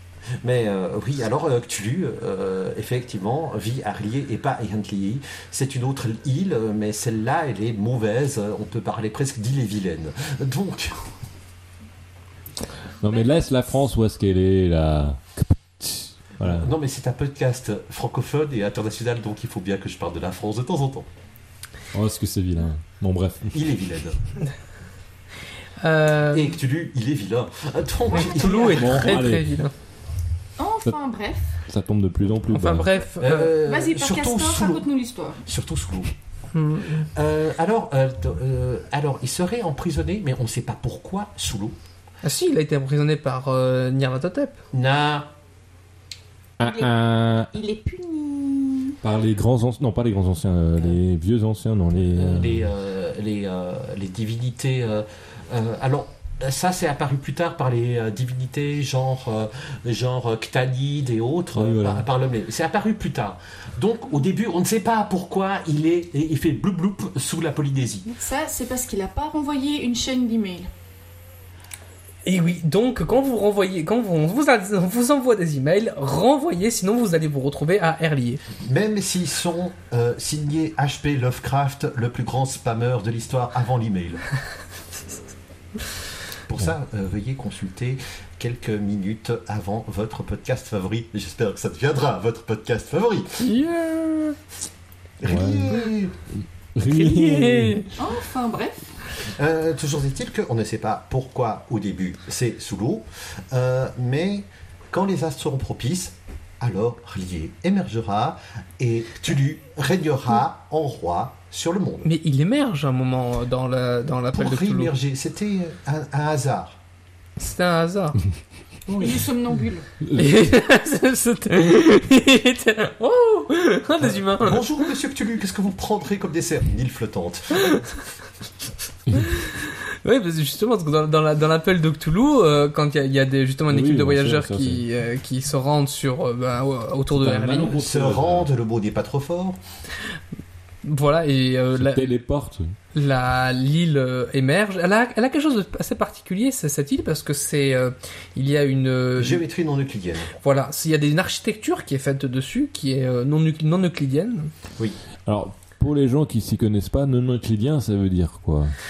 Mais euh, oui, alors euh, Cthulhu, euh, effectivement, vit à Rié et pas à Huntley. C'est une autre île, euh, mais celle-là, elle est mauvaise. On peut parler presque d'île et vilaine. Donc, Non mais laisse la France où est-ce qu'elle est là. Voilà. non, mais c'est un podcast francophone et international, donc il faut bien que je parle de la France de temps en temps. Oh, est-ce que c'est vilain. Bon, bref. Il est vilaine. Euh, Et Cthulhu, il est vilain. Donc, Cthulhu est Bon, très très allez. vilain. Enfin Euh, bref, Ça tombe de plus en plus Enfin bas. bref. euh, Euh, vas-y, Père surtout Castor, sous l'eau. raconte-nous l'histoire. Surtout sous l'eau. hmm, Euh, alors, euh, t- euh, alors, il serait emprisonné, mais on ne sait pas pourquoi, sous l'eau. Ah si, il a été emprisonné par euh, Nyarlathotep. Na, euh, Ah, ah. Il est puni. Par les grands anciens, non pas les grands anciens, euh, les vieux anciens, non les. euh, les, euh, les, euh, les divinités. euh, euh, alors, ça, c'est apparu plus tard par les euh, divinités genre, euh, genre euh, Ctanide et autres, Oui, euh, voilà. par, par l'homme. C'est apparu plus tard. Donc, au début, on ne sait pas pourquoi il, est, il fait bloup bloup sous la Polynésie. Ça, c'est parce qu'il a pas renvoyé une chaîne d'email. Et Eh oui, donc quand vous renvoyez, quand vous- on vous, a- on vous envoie des emails, renvoyez, sinon vous allez vous retrouver à Erlier. Même s'ils sont euh, signés HP Lovecraft, le plus grand spammeur de l'histoire avant l'email. Pour ça, euh, veuillez consulter quelques minutes avant votre podcast favori. J'espère que ça deviendra votre podcast favori. Yeah Riez Erlier Enfin bref, Euh, toujours est-il qu'on ne sait pas pourquoi au début c'est sous l'eau, euh, mais quand les astres seront propices, alors Rié émergera et Tulu régnera en roi sur le monde. Mais il émerge un moment dans la dans l'appel Pour de Cthulhu. réémerger, c'était un, un hasard. C'était un hasard. Il est somnambule. Oh Des humains Bonjour Monsieur Cthulhu, qu'est-ce que vous prendrez comme dessert Une île flottante. Oui, parce que justement, parce que dans, dans la- dans l'appel de Cthulhu, euh, quand il y a- il y, a des, justement une Oui, équipe de on sait, voyageurs ça, qui, euh, qui se rendent sur, euh, ben, au- autour de C'est un Erlin, malheureux. Se rendre, le mot n'est pas trop fort. voilà, et euh, Se la- téléporte. la- l'île euh, émerge. Elle a, elle a quelque chose de assez particulier, c'est- cette île, parce que c'est. euh, il y a une. euh, Géométrie non euclidienne. voilà, il y a des- une architecture qui est faite dessus, qui est euh, non, euc- non euclidienne. Alors, pour les gens qui s'y connaissent pas, non euclidien, ça veut dire quoi